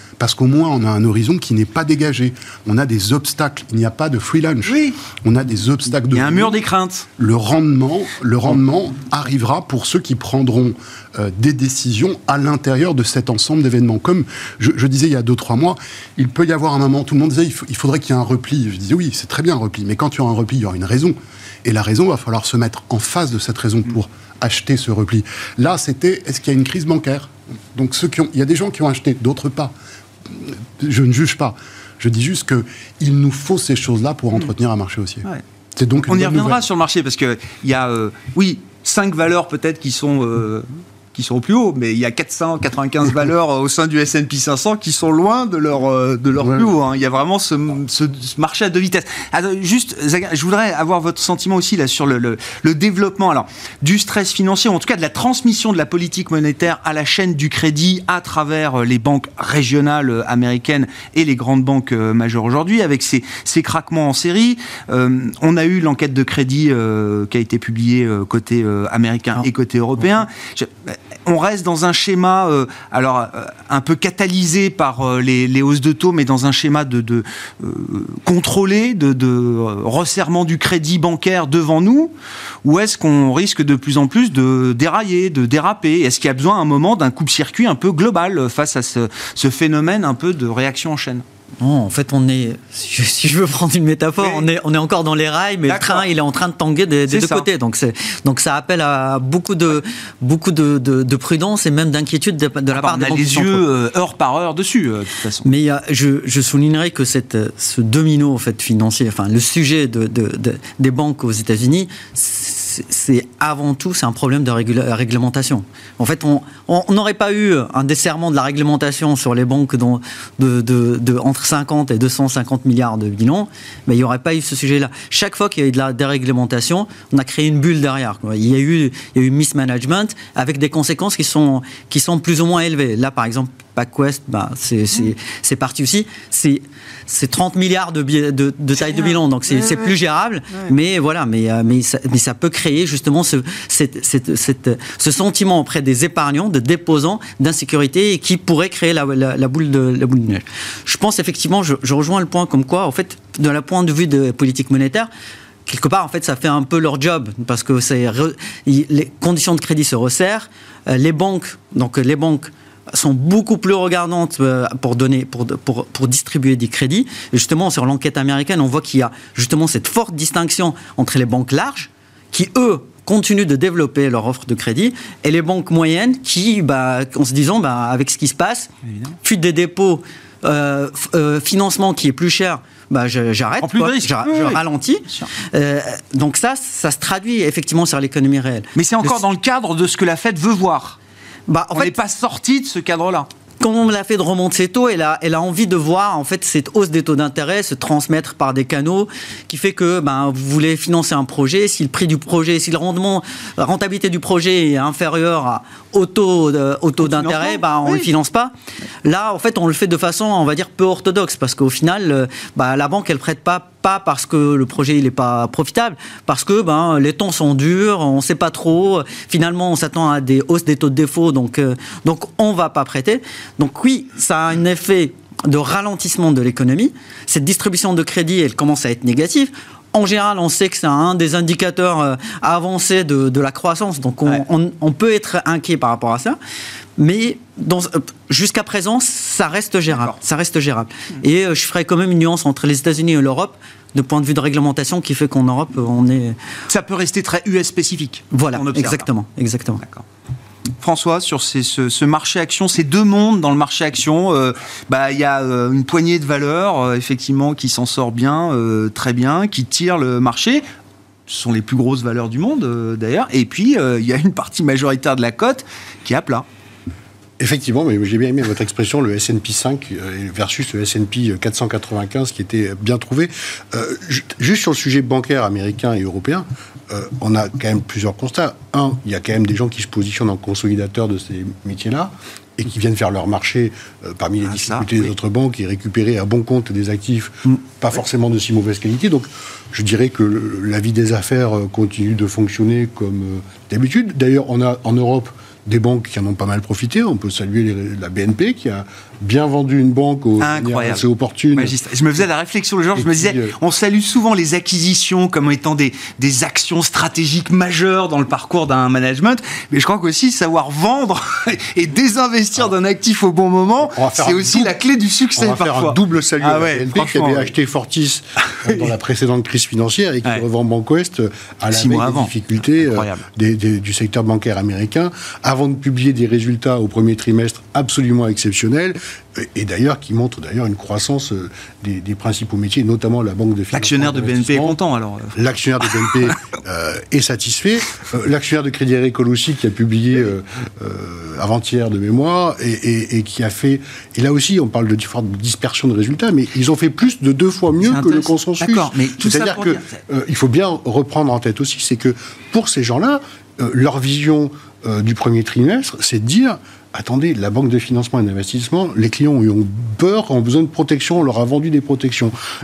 parce qu'au moins on a un horizon qui n'est pas dégagé. On a des obstacles. Il n'y a pas de free lunch. Oui. On a des obstacles de. Il y a un mur des craintes. Le rendement, le rendement arrivera pour ceux qui prendront euh, des décisions à l'intérieur de cet ensemble d'événements. Comme je, disais il y a deux trois mois, il peut y avoir un moment. Tout le monde disait il, faudrait qu'il y ait un repli. Je disais oui, c'est très bien un repli, mais quand il y aura un repli, il y aura une raison. Et la raison, va falloir se mettre en face de cette raison pour acheter ce repli. Là, c'était est-ce qu'il y a une crise bancaire? Donc, ceux qui ont, il y a des gens qui ont acheté, d'autres pas je ne juge pas. Je dis juste qu'il nous faut ces choses-là pour entretenir un marché haussier. C'est donc On y reviendra sur le marché parce qu'il y a, euh, oui, cinq valeurs peut-être qui sont euh, qui sont au plus haut, mais il y a 495 valeurs au sein du S&P 500 qui sont loin de leur, euh, de leur plus haut. Hein. Il y a vraiment ce, ce, marché à deux vitesses. juste, je voudrais avoir votre sentiment aussi là sur le, le, développement alors, du stress financier, ou en tout cas de la transmission de la politique monétaire à la chaîne du crédit à travers euh, les banques régionales euh, américaines et les grandes banques majeures aujourd'hui, avec ces, ces craquements en série. on a eu l'enquête de crédit qui a été publiée côté américain et côté européen on reste dans un schéma, euh, alors euh, un peu catalysé par euh, les, hausses de taux, mais dans un schéma de, contrôlé, de, resserrement du crédit bancaire devant nous, ou est-ce qu'on risque de plus en plus de dérailler, de déraper? Est-ce qu'il y a besoin à un moment d'un coup-circuit un peu global face à ce phénomène un peu de réaction en chaîne? Non, en fait, on est, si je veux prendre une métaphore, on, est, on est encore dans les rails, mais le train, il est en train de tanguer des, deux côtés. Donc, donc, ça appelle à beaucoup de, beaucoup de, de, prudence et même d'inquiétude de, la part des On a les yeux euh, heure par heure dessus, euh, de toute façon. Mais je, je soulignerai que cette, ce domino en fait, financier, enfin, le sujet de, des banques aux États-Unis, c'est avant tout c'est un problème de réglementation. En fait, on n'aurait pas eu un desserrement de la réglementation sur les banques dont, de, entre 50 et 250 milliards de bilan, mais il n'y aurait pas eu ce sujet-là. Chaque fois qu'il y a eu de la déréglementation, on a créé une bulle derrière. Il y a eu, il y a eu mismanagement avec des conséquences qui sont, qui sont plus ou moins élevées. Là, par exemple, PacWest, bah, c'est parti aussi. C'est 30 milliards de, de, de taille de bilan, donc c'est plus gérable. Mais voilà, mais, euh, mais, ça, mais ça peut créer justement ce, cette, cette, ce sentiment auprès des épargnants, de déposants, d'insécurité et qui pourrait créer la, la, boule de, la boule de neige. Je pense effectivement, je, je rejoins le point comme quoi, en fait, de la point de vue de politique monétaire, quelque part, en fait, ça fait un peu leur job parce que les conditions de crédit se resserrent. Euh, les banques, donc les banques sont beaucoup plus regardantes euh, pour donner, pour, pour, pour distribuer des crédits. Et justement, sur l'enquête américaine, on voit qu'il y a justement cette forte distinction entre les banques larges, qui eux continuent de développer leur offre de crédit, et les banques moyennes qui, bah, en se disant, bah, avec ce qui se passe, fuite des dépôts, euh, euh, financement qui est plus cher, bah, j'arrête, je, je, ralentis. Euh, donc ça, ça se traduit effectivement sur l'économie réelle. Mais c'est encore dans le cadre de ce que la Fed veut voir. Bah, en On n'est pas sorti de ce cadre-là. comme on l'a fait de remonter ses taux, elle a, elle a envie de voir en fait cette hausse des taux d'intérêt se transmettre par des canaux qui fait que ben, vous voulez financer un projet, si le prix du projet, si le rendement, la rentabilité du projet est inférieure au taux, d'intérêt, ben, on ne le finance pas. Là, en fait, on le fait de façon, on va dire, peu orthodoxe parce qu'au final, euh, ben, la banque, elle prête pas pas parce que le projet n'est pas profitable, parce que ben, les temps sont durs, on ne sait pas trop. Finalement, on s'attend à des hausses des taux de défaut, donc, euh, donc on ne va pas prêter. Donc oui, ça a un effet de ralentissement de l'économie. Cette distribution de crédit, elle commence à être négative. En général, on sait que c'est un des indicateurs euh, avancés de, de la croissance, donc on, on, on, peut être inquiet par rapport à ça. Mais euh, jusqu'à présent, ça reste gérable. Ça reste gérable. Hmm. Et euh, je ferai quand même une nuance entre les États-Unis et l'Europe de point de vue de réglementation qui fait qu'en Europe, on est. Ça peut rester très US spécifique. Voilà, exactement, exactement. François, sur ce, marché action, ces deux mondes dans le marché action, euh, bah, il y a une poignée de valeurs, effectivement, qui s'en sort bien, très bien, qui tire le marché. Ce sont les plus grosses valeurs du monde, d'ailleurs. Et puis, il y a une partie majoritaire de la cote qui est à plat. Effectivement, mais j'ai bien aimé votre expression, le S&P 5 euh, versus le S&P 495 qui était bien trouvé. Euh, juste sur le sujet bancaire américain et européen, euh, on a quand même plusieurs constats. Un, il y a quand même des gens qui se positionnent en consolidateur de ces métiers-là et qui viennent faire leur marché parmi les ah, difficultés des autres banques et récupérer à bon compte des actifs mm. pas forcément de si mauvaise qualité. Donc, je dirais que la vie des affaires continue de fonctionner comme d'habitude. D'ailleurs, on a en Europe des banques qui en ont pas mal profité. On peut saluer la BNP qui a bien vendu une banque au assez opportune. Je me faisais la réflexion le jour, je me disais, euh, on salue souvent les acquisitions comme étant des, des actions stratégiques majeures dans le parcours d'un management, mais je crois qu'aussi savoir vendre et désinvestir d'un actif au bon moment, c'est aussi la clé du succès. On va faire un double salut ah à la BNP qui avait acheté Fortis euh, dans la précédente crise financière et qui revend Bank West à la des difficultés euh, du secteur bancaire américain avant de publier des résultats au premier trimestre absolument exceptionnels et d'ailleurs qui montre d'ailleurs une croissance euh, des, principaux métiers, notamment la banque de financement. L'actionnaire de BNP est content alors. L'actionnaire de BNP euh, est satisfait. Euh, l'actionnaire de Crédit Agricole aussi qui a publié avant-hier de mémoire et, qui a fait. Et là aussi, on parle de dispersion de résultats, mais ils ont fait plus de deux fois mieux que le consensus. C'est-à-dire que il faut bien reprendre en tête aussi, c'est que pour ces gens-là, leur vision du premier trimestre, c'est de dire attendez, la banque de financement et d'investissement, les clients ont peur, ont besoin de protection, on leur a vendu des protections.